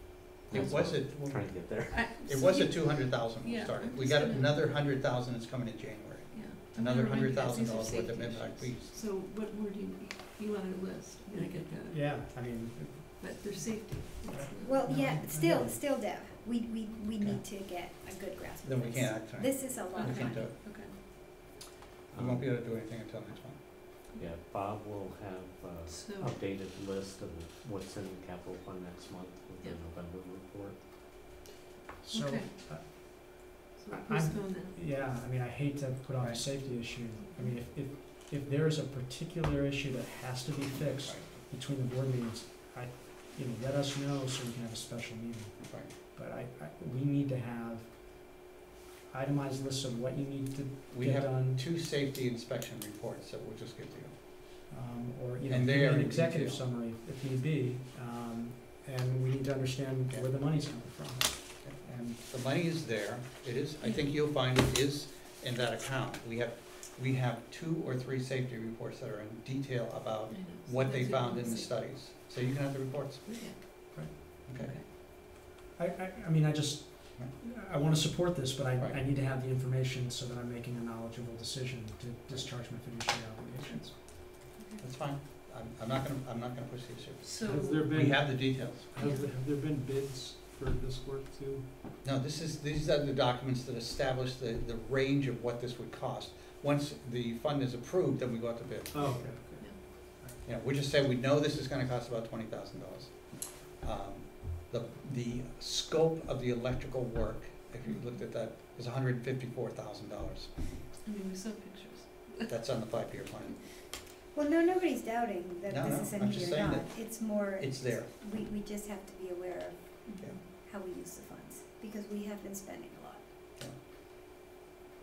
It That's was what at, I'm Trying to get there. I- it so was you- at two hundred thousand when we Yeah, started. I'm We just got gonna- another hundred thousand that's coming in January. yeah. I'm Another gonna remind hundred you guys, thousand these are dollars worth of safety impact issues. fees. So what word do you need? You wanted a list, I mean, I get that, Yeah, I mean, but there's safety. It's not- Well, No, Oh, yeah, I know. still, still, Deb, we, we, we Okay. need to get a good grasp of this. Then we can't act on it. This is a lot We of can't do money. it. Okay. We won't be Um, able to do anything until next month. Yeah, Bob will have So- uh updated list of what's in the capital fund next month with the Yep. November report. So, Okay. uh, So I- who's I'm- going then? yeah, I mean, I hate to put on a safety issue. I mean, if, if, if there is a particular issue that has to be fixed between the board meetings, I, you know, let us know so we can have a special meeting. Right. But I, I, we need to have itemized lists of what you need to We get have done, two safety inspection reports that we'll just give to you. um, or, you know, And they even are an in executive detail. summary if need be. Um, and we need to understand Okay. where the money's coming from. And The money is there, it is, I think you'll find it is in that account. We have, we have two or three safety reports that are in detail I about know, so what they that's found it, in the safety. studies. So you can have the reports, Okay. okay? I, I, I mean, I just, I wanna support this, but I, I Right. need to have the information so that I'm making a knowledgeable decision to discharge my fiduciary obligations. That's fine. I'm, I'm not gonna, I'm not gonna push the issue. So, has there We been, has have the details. there, have there been bids for this work too? No, this is, these are the documents that establish the, the range of what this would cost. Once the fund is approved, then we go out to bid. Oh, okay, You know, we just say, we know this is gonna cost about twenty thousand dollars. Um, The, the scope of the electrical work, if you looked at that, is hundred and fifty-four thousand dollars. I mean, we saw pictures. That's on the five-year plan. Well, no, nobody's doubting that No, this is no, in I'm here just or saying not. It's more, It's there. we, we just have to be aware of Yeah. how we use the funds, because we have been spending a lot.